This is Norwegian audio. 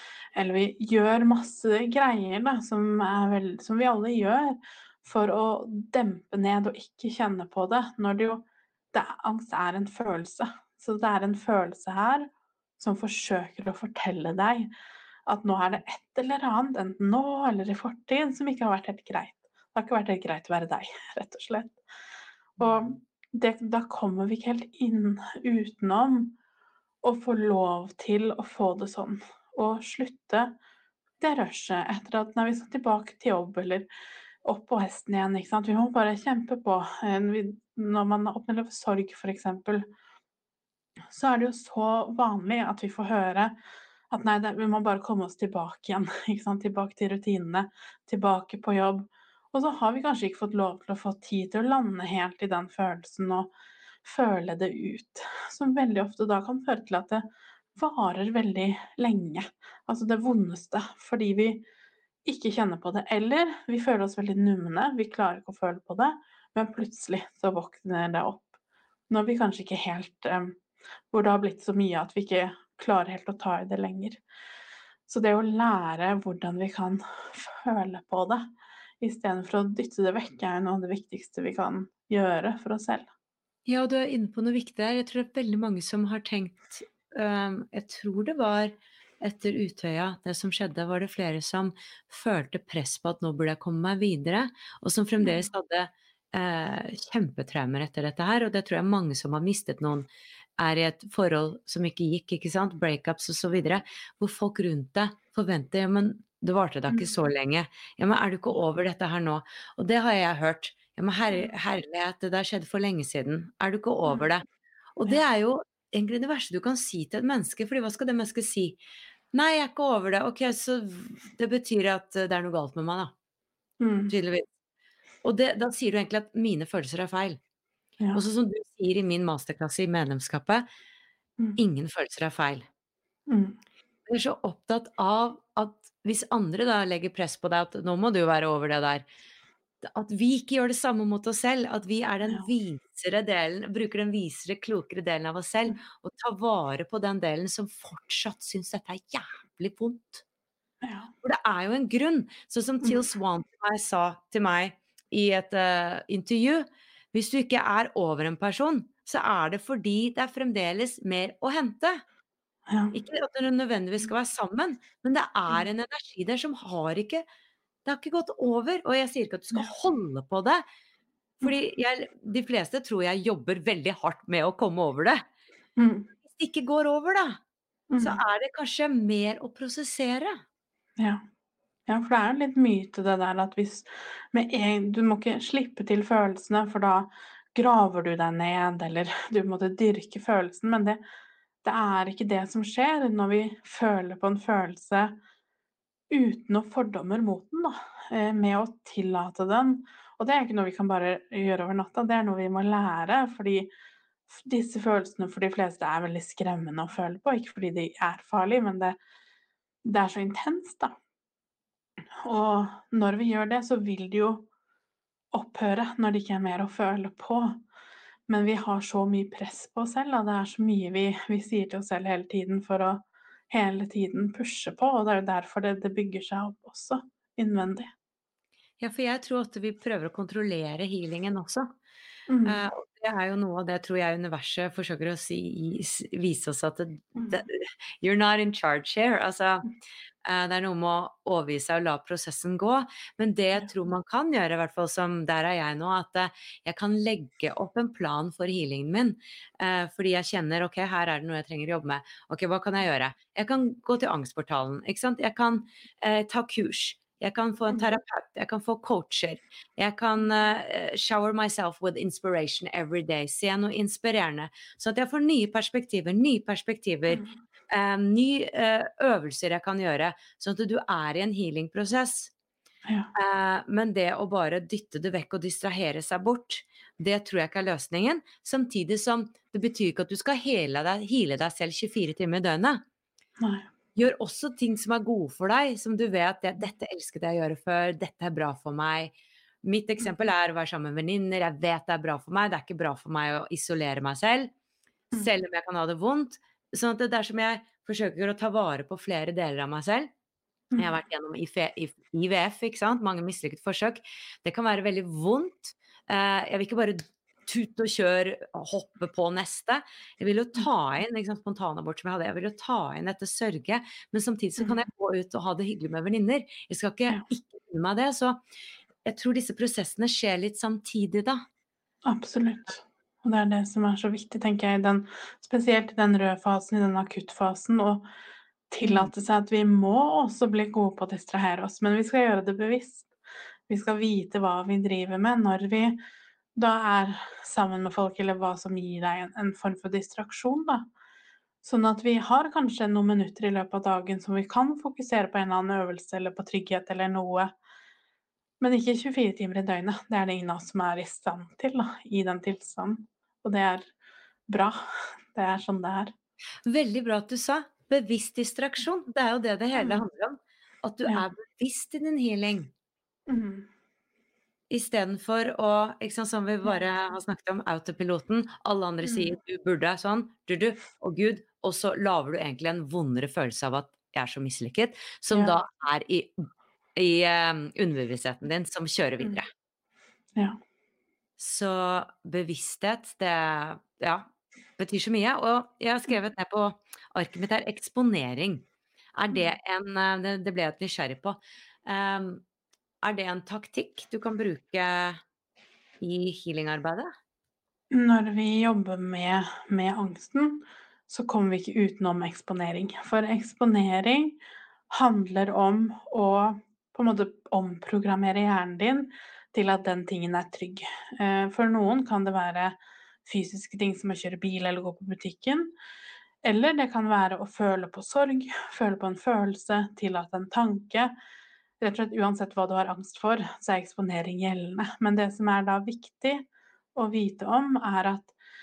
eller vi gjør masse greier da, som, er vel, som vi alle gjør, for å dempe ned og ikke kjenne på det, når det jo det, Angst er en følelse. Så det er en følelse her som forsøker å fortelle deg at nå er det et eller annet, enten nå eller i fortid, som ikke har vært helt greit. Har ikke vært helt greit å være deg, rett og slett. Og det, da kommer vi ikke helt inn utenom å få lov til å få det sånn. Og slutte det rushet etter at når vi skal tilbake til jobb eller opp på hesten igjen. Ikke sant? Vi må bare kjempe på. Eh, Når man opplever sorg, f.eks., så er det jo så vanlig at vi får høre at nei, vi må bare komme oss tilbake igjen. Ikke sant? Tilbake til rutinene, tilbake på jobb. Og så har vi kanskje ikke fått lov til å få tid til å lande helt i den følelsen og føle det ut. Som veldig ofte da kan føre til at det varer veldig lenge. Altså det vondeste. Fordi vi ikke kjenner på det. Eller vi føler oss veldig numne, vi klarer ikke å føle på det, men plutselig så våkner det opp. Når vi kanskje ikke helt Hvor det har blitt så mye at vi ikke klarer helt å ta i det lenger. Så det å lære hvordan vi kan føle på det, istedenfor å dytte det vekk, er noe av det viktigste vi kan gjøre for oss selv. Ja, du er inne på noe viktig der. Jeg tror det er veldig mange som har tenkt um, Jeg tror det var etter Utøya, det som skjedde, var det flere som følte press på at nå burde jeg komme meg videre, og som fremdeles hadde eh, kjempetraumer etter dette her. Og det tror jeg mange som har mistet noen, er i et forhold som ikke gikk, ikke sant, breakups osv., hvor folk rundt deg forventer ja, men det varte da ikke så lenge. Ja, men er du ikke over dette her nå? Og det har jeg hørt. Ja, men her, herlighet, det der skjedde for lenge siden. Er du ikke over det? Og det er jo egentlig det verste du kan si til et menneske, fordi hva skal det mennesket si? Nei, jeg er ikke over det. Ok, så det betyr at det er noe galt med meg, da. Mm. Tydeligvis. Og det, da sier du egentlig at mine følelser er feil. Ja. Og så som du sier i min masterklasse i medlemskapet, Mm. ingen følelser er feil. Mm. Er så opptatt av at hvis andre da legger press på deg at nå må du være over det der, at vi ikke gjør det samme mot oss selv. At vi er den visere delen, bruker den visere, klokere delen av oss selv. Mm. Og tar vare på den delen som fortsatt syns dette er jævlig vondt. For det er jo en grunn. Sånn som Mm. Till Swan til meg sa til meg i et uh, intervju. Hvis du ikke er over en person, så er det fordi det er fremdeles mer å hente. Ja. Ikke at dere nødvendigvis skal være sammen, men det er en energi der som har ikke Det har ikke gått over. Og jeg sier ikke at du skal holde på det. Fordi jeg, de fleste tror jeg jobber veldig hardt med å komme over det. Mm. Hvis det ikke går over, da, så Mm. er det kanskje mer å prosessere. Ja. ja, for det er litt myte det der at hvis med en, Du må ikke slippe til følelsene, for da graver du deg ned, eller du måtte dyrke følelsen. Men det, det er ikke det som skjer når vi føler på en følelse uten noen fordommer mot den, da. eh, Med å tillate den. Og det er ikke noe vi kan bare gjøre over natta, det er noe vi må lære. Fordi disse følelsene for de fleste er veldig skremmende å føle på. Ikke fordi de er farlige, men det, det er så intenst, da. Og når vi gjør det, så vil det jo opphøre når det ikke er mer å føle på. Men vi har så mye press på oss selv, og det er så mye vi, vi sier til oss selv hele tiden for å hele tiden pushe på, og det er jo derfor det, det bygger seg opp også, innvendig. Ja, for jeg tror at vi prøver å kontrollere healingen også. Mm. Uh, det er jo noe av det tror jeg universet forsøker å si, vise oss at det, Mm. det, You're not in charge here. Altså, eh, det er noe med å overgi seg og la prosessen gå. Men det jeg tror man kan gjøre, i hvert fall som der er jeg nå, at eh, jeg kan legge opp en plan for healingen min. eh, fordi jeg kjenner ok, her er det noe jeg trenger å jobbe med. Ok, hva kan jeg gjøre? Jeg kan gå til angstportalen. ikke sant? Jeg kan eh, ta kurs. Jeg kan få en Mm. terapeut, jeg kan få coacher. Jeg kan uh, shower myself with inspiration every day. Se noe inspirerende. Sånn at jeg får nye perspektiver, nye perspektiver. Mm. Eh, nye eh, øvelser jeg kan gjøre. Sånn at du er i en healingprosess. Ja. Eh, men det å bare dytte det vekk og distrahere seg bort, det tror jeg ikke er løsningen. Samtidig som det betyr ikke at du skal hele deg, heale deg selv 24 timer i døgnet. Nei. Gjør også ting som er gode for deg, som du vet at 'dette elsket jeg å gjøre før', 'dette er bra for meg'. Mitt eksempel er å være sammen med venninner. Jeg vet det er bra for meg. Det er ikke bra for meg å isolere meg selv, Mm. selv om jeg kan ha det vondt. Sånn at det er som jeg forsøker å ta vare på flere deler av meg selv. Jeg har Mm. vært gjennom IVF, ikke sant? mange mislykkede forsøk. Det kan være veldig vondt. Eh, jeg vil ikke bare tute og kjøre og hoppe på neste. Jeg vil jo ta inn liksom, spontanabort som jeg hadde. Jeg vil jo ta inn dette sørge, men samtidig så kan jeg gå ut og ha det hyggelig med venninner. Jeg skal ikke ikke unne meg det. Så jeg tror disse prosessene skjer litt samtidig, da. Absolutt. Og det er det som er så viktig, tenker jeg, den, spesielt i den røde fasen, i den akuttfasen, å tillate seg at vi må også bli gode på å distrahere oss, men vi skal gjøre det bevisst. Vi skal vite hva vi driver med når vi da er sammen med folk, eller hva som gir deg en, en form for distraksjon, da. Sånn at vi har kanskje noen minutter i løpet av dagen som vi kan fokusere på en eller annen øvelse eller på trygghet eller noe. Men ikke 24 timer i døgnet. Det er det ingen av oss som er i stand til da, i den tilstanden. Og det er bra. Det er sånn det er. Veldig bra at du sa. Bevisst distraksjon. Det er jo det det hele Mm. handler om. At du Ja. er bevisst i din healing. Mm. Istedenfor å, sant, som vi bare har snakket om, autopiloten. Alle andre sier du burde sånn, du, du, og Gud. Og så lager du egentlig en vondere følelse av at jeg er så mislykket, som Ja. da er i, i um, underbevisstheten din, som kjører Mm. videre. Ja. Så bevissthet, det ja, betyr så mye. Og jeg har skrevet ned på arket mitt her eksponering. Er det en eh, Det, det ble jeg litt nysgjerrig på. Um, er det en taktikk du kan bruke i healingarbeidet? Når vi jobber med, med angsten, så kommer vi ikke utenom eksponering. For eksponering handler om å på en måte omprogrammere hjernen din til at den tingen er trygg. Eh, For noen kan det være fysiske ting som å kjøre bil eller gå på butikken. Eller det kan være å føle på sorg, føle på en følelse, tillate en tanke. Rett og slett uansett hva du har angst for, så er eksponering gjeldende. Men det som er da viktig å vite om, er at